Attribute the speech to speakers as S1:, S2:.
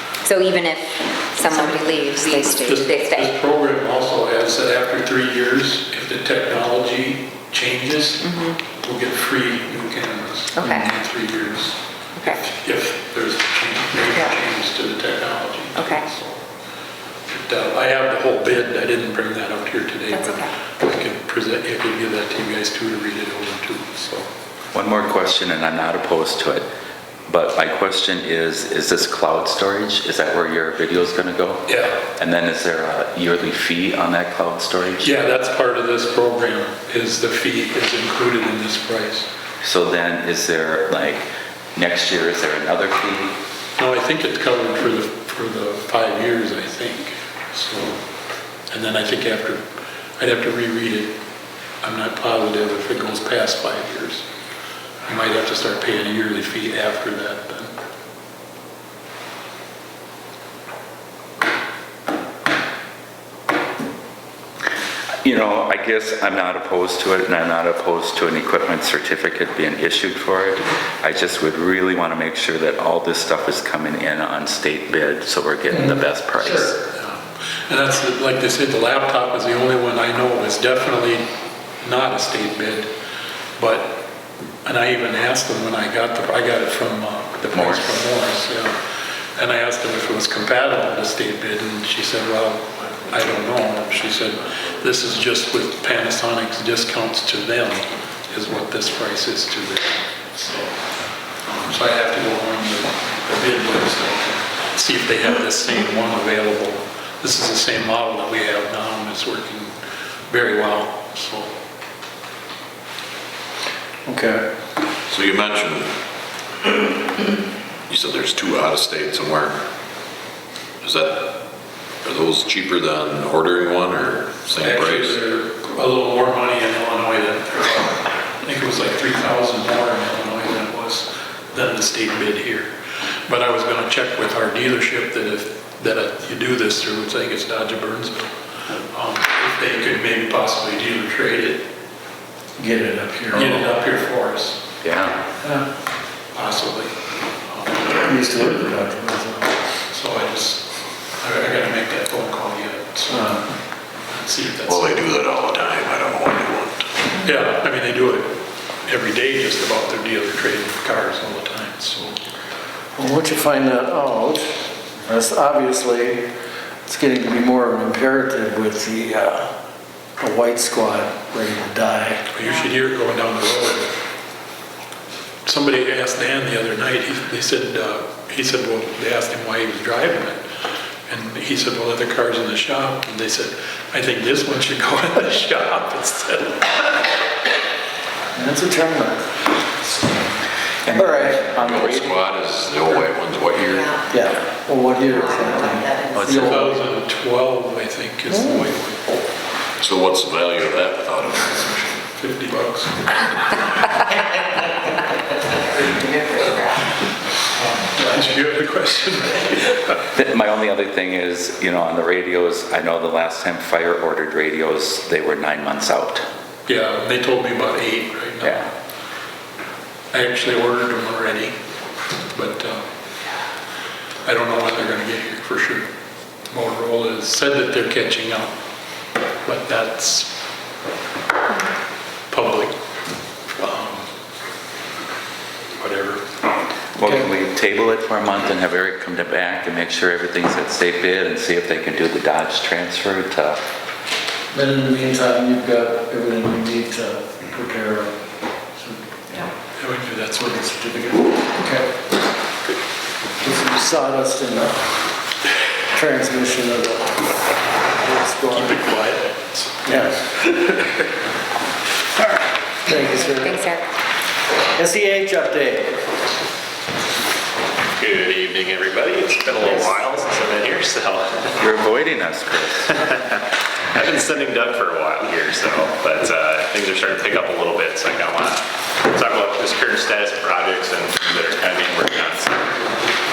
S1: So even if someone leaves, they stay?
S2: This
S1: They
S2: this
S1: stay.
S2: program also has that after three years, if the technology changes, we'll get free new cameras.
S1: Mm-hmm. Okay.
S2: In three years,
S1: Okay,
S2: if there's a change, major
S1: Yeah.
S2: change to the technology.
S1: Okay.
S2: So, but, uh, I have the whole bid, I didn't bring that up here today.
S1: That's
S2: but I can present, I can give that to you guys too to read it over too, so.
S3: One more question, and I'm not opposed to it, but my question is, is this cloud storage? Is that where your video's gonna go?
S2: Yeah.
S3: And then is there a yearly fee on that cloud storage?
S2: Yeah, that's part of this program, is the fee is included in this price.
S3: So then is there, like, next year, is there another fee?
S2: No, I think it's covered for the, for the five years, I think, so, and then I think after, I'd have to reread it. I'm not positive if it goes past five years. You might have to start paying a yearly fee after that, then.
S3: You know, I guess I'm not opposed to it, and I'm not opposed to an equipment certificate being issued for it. I just would really wanna make sure that all this stuff is coming in on state bid, so we're getting
S2: Mm-hmm.
S3: the best price.
S2: Yeah. And that's, the- like they said, the laptop is the only one I know is definitely not a state bid, but, and I even asked them when I got the, I got it from, uh, the price
S3: Morris.
S2: from Morris, yeah. And I asked them if it was compatible with state bid, and she said, well, I don't know. She said, this is just with Panasonic's discounts to them, is what this price is to them, so. um, So I have to go on the the bid website, see if they have this same one available. This is the same model that we have now, and it's working very well, so.
S4: Okay.
S5: So you mentioned, you said there's two out of state somewhere. Is that, are those cheaper than ordering one or same
S2: Actually,
S5: price?
S2: they're a little more money in Illinois than, I think it was like 3,000 more in Illinois than it was, than the state bid here. But I was gonna check with our dealership that if, that if you do this through, I think it's Dodge of Burnsville, um, if they could maybe possibly dealer trade it,
S4: Get it up here.
S2: get it up here for us,
S3: Yeah.
S4: Yeah.
S2: possibly. Um,
S4: We used to live in that.
S2: So I just, I I gotta make that phone call yet, so,
S4: Uh,
S2: see if that's.
S5: Well, they do that all the time. I don't know why they wouldn't.
S2: Yeah, I mean, they do it every day, just about their dealer trading cars all the time, so.
S4: Well, once you find that out, that's obviously, it's getting to be more of an imperative with the, uh, the white squad ready to die.
S2: But you should hear it going down the road. Somebody asked Dan the other night, he- they said, uh, he said, well, they asked him why he was driving it. And he said, well, other cars in the shop, and they said, I think this one should go in the shop instead of
S4: And it's a turnoff. All right,
S3: On the
S5: The
S3: radio,
S5: squad is the old white ones, what year?
S4: yeah, well, what year is that?
S3: what's it-
S2: 2012, I think, is the way, it went.
S5: So what's the value of that without a transmission?
S2: 50 bucks. Did you have a question?
S3: Th- My only other thing is, you know, on the radios, I know the last time Fire ordered radios, they were nine months out.
S2: Yeah, and they told me about eight right now.
S3: Yeah.
S2: I actually ordered them already, but uh, I don't know when they're gonna get here for sure. Motorola has said that they're catching up, but that's public, um, whatever.
S3: Well, can we table it for a month and have Eric come to back and make sure everything's at state bid and see if they can do the Dodge transfer to,
S4: Then in the meantime, you've got everything you need to prepare
S2: I would do that's what
S4: for the
S2: it's,
S4: certificate. Okay. With some sawdust in the transmission of the, what's
S2: keep
S4: going
S2: it quiet.
S4: Yeah. Thank you, sir.
S1: Thanks, Eric.
S4: SEH update.
S6: Good evening, everybody. It's been a little while since I've been here, so
S3: you're avoiding us, Chris.
S6: I've been sending Doug for a while here, so, but uh, things are starting to pick up a little bit, so I kind of want to talk about this current status of projects and things that are kind of being worked on. So,